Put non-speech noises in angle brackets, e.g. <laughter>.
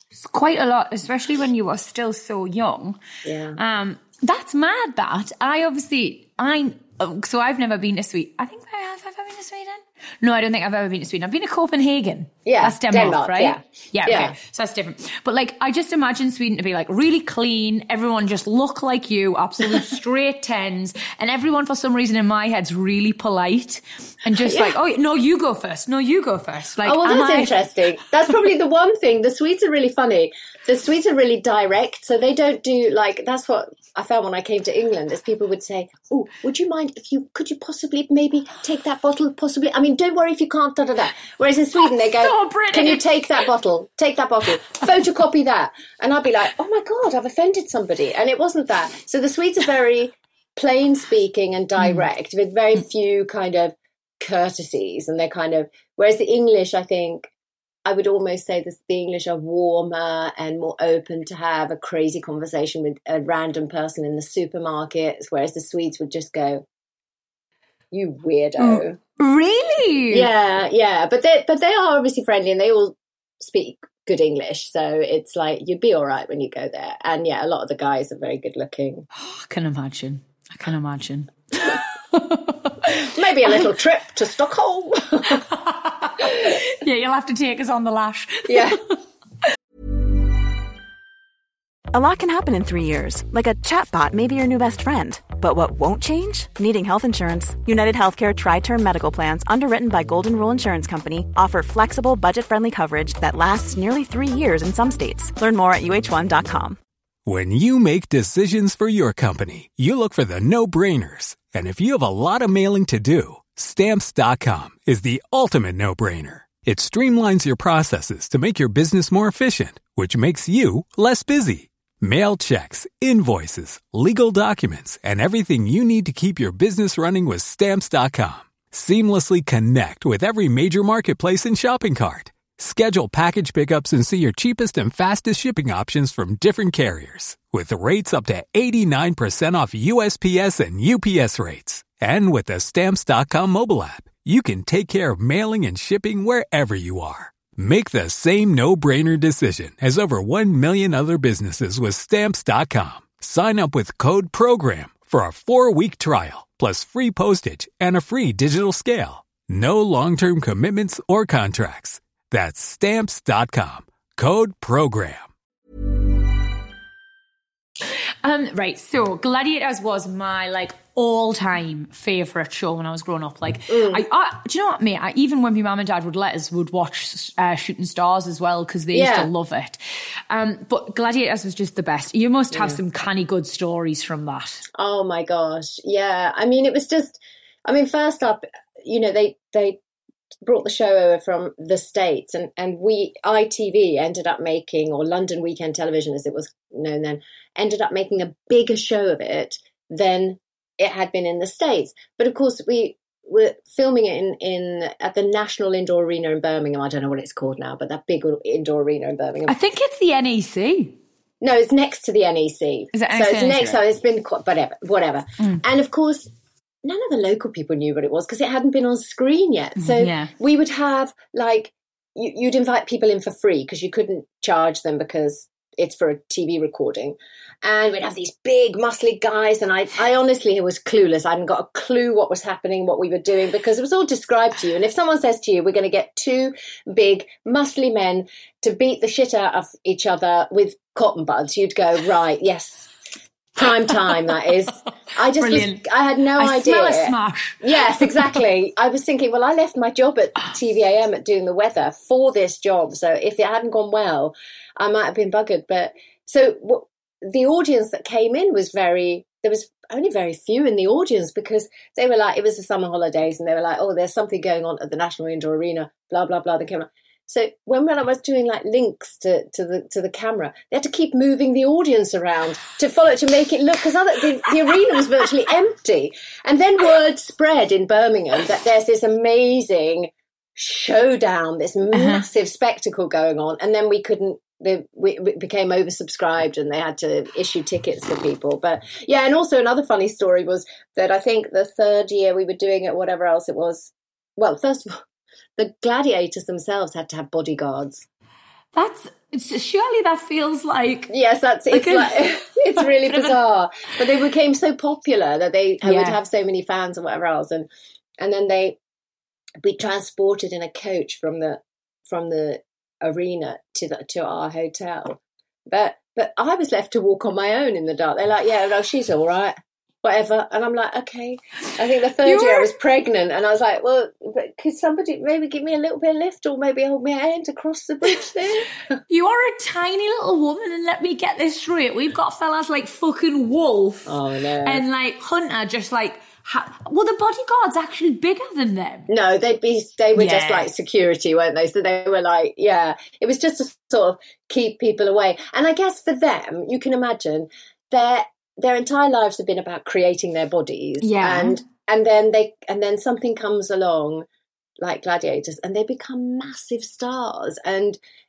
It's quite a lot, especially when you are still so young. Yeah. Um, that's mad. That I obviously I so I've never been to Sweden. I think I have. Have I been to Sweden? No, I don't think I've ever been to Sweden. I've been to Copenhagen. Yeah, that's Denmark, Denmark right? Yeah. yeah, yeah. Okay. So that's different. But like, I just imagine Sweden to be like really clean. Everyone just look like you, absolute <laughs> straight tens, and everyone for some reason in my head's really polite and just yeah. like, oh no, you go first. No, you go first. Like, oh well, that's I- interesting. That's probably the one thing. The Swedes are really funny. The Swedes are really direct, so they don't do like. That's what I found when I came to England. Is people would say, "Oh, would you mind if you could you possibly maybe take that bottle? Possibly. I mean, don't worry if you can't." Da da da. Whereas in Sweden, they go, so "Can you take that bottle? Take that bottle. Photocopy that." And I'd be like, "Oh my god, I've offended somebody," and it wasn't that. So the Swedes are very plain speaking and direct, mm. with very few kind of courtesies, and they're kind of. Whereas the English, I think I would almost say that the English are warmer and more open to have a crazy conversation with a random person in the supermarket, whereas the Swedes would just go, "You weirdo." Mm, really? Yeah, yeah. But they but they are obviously friendly and they all speak good English, so it's like you'd be all right when you go there. And yeah, a lot of the guys are very good looking. Oh, <gasps> I can imagine. I can imagine. Maybe a little <laughs> trip to Stockholm. <laughs> <laughs> yeah, you'll have to take us on the lash. Yeah. <laughs> A lot can happen in three years, like a chatbot may be your new best friend. But what won't change? Needing health insurance. United Healthcare Tri Term Medical Plans, underwritten by Golden Rule Insurance Company, offer flexible, budget friendly coverage that lasts nearly three years in some states. Learn more at uh1.com. When you make decisions for your company, you look for the no brainers. And if you have a lot of mailing to do, stamps.com is the ultimate no brainer. It streamlines your processes to make your business more efficient, which makes you less busy. Mail checks, invoices, legal documents, and everything you need to keep your business running with stamps.com. Seamlessly connect with every major marketplace and shopping cart. Schedule package pickups and see your cheapest and fastest shipping options from different carriers. With rates up to 89% off USPS and UPS rates. And with the Stamps.com mobile app, you can take care of mailing and shipping wherever you are. Make the same no-brainer decision as over 1 million other businesses with Stamps.com. Sign up with Code PROGRAM for a four-week trial, plus free postage and a free digital scale. No long-term commitments or contracts. That's stamps.com. Code program. Um, right, so Gladiators was my like all-time favorite show when I was growing up. Like, I, I, do you know what, mate? I, even when my mum and dad would let us, would watch uh, Shooting Stars as well because they used to love it. Um, but Gladiators was just the best. You must have some canny good stories from that. Oh my gosh. Yeah. I mean, it was just, I mean, first up, you know, they, they brought the show over from the States and, and we, ITV ended up making, or London Weekend Television as it was known then, ended up making a bigger show of it than it had been in the States. But of course, we were filming it in, in at the National Indoor Arena in Birmingham. I don't know what it's called now, but that big indoor arena in Birmingham. I think it's the NEC. No, it's next to the NEC. Is it so next to it's next. So it's been quite, whatever, whatever. Mm. And of course, none of the local people knew what it was because it hadn't been on screen yet. Mm, so Yeah. we would have like you'd invite people in for free because you couldn't charge them because it's for a TV recording. And we'd have these big, muscly guys, and I, I honestly was clueless. I hadn't got a clue what was happening, what we were doing, because it was all described to you. And if someone says to you, "We're going to get two big, muscly men to beat the shit out of each other with cotton buds," you'd go, "Right, yes, prime time." That is. I just, was, I had no I idea. smell a smash. Yes, <laughs> exactly. I was thinking, well, I left my job at TV-am at doing the weather for this job. So if it hadn't gone well, I might have been buggered. But so what, the audience that came in was very, there was only very few in the audience because they were like, it was the summer holidays and they were like, oh, there's something going on at the National Indoor Arena, blah, blah, blah. They came out. So when, I was doing like links to, to the to the camera, they had to keep moving the audience around to follow to make it look because the, the arena was virtually <laughs> empty. And then word spread in Birmingham that there's this amazing showdown, this uh-huh. massive spectacle going on, and then we couldn't. The, we, we became oversubscribed and they had to issue tickets for people. But yeah, and also another funny story was that I think the third year we were doing it, whatever else it was. Well, first of all, the gladiators themselves had to have bodyguards. That's it's, surely that feels like Yes, that's it's Like like <laughs> it's <laughs> really bizarre. But they became so popular that they would have so many fans and whatever else, and and then they be transported in a coach from the from the arena to the to our hotel. But but I was left to walk on my own in the dark. They're like, yeah, no, she's all right. Whatever, and I'm like, okay. I think the third You year I was pregnant, and I was like, well, but could somebody maybe give me a little bit of lift, or maybe hold my hand across the bridge there? <laughs> you are a tiny little woman, and let me get this straight. We've got fellas like fucking Wolf Oh no! and like Hunter, just like ha- well, the bodyguard's actually bigger than them. No, they'd be they were just like security, weren't they? So they were like, yeah, it was just to sort of keep people away. And I guess for them, you can imagine their their entire lives have been about creating their bodies. Yeah. And and then they and then something comes along like gladiators and they become massive stars and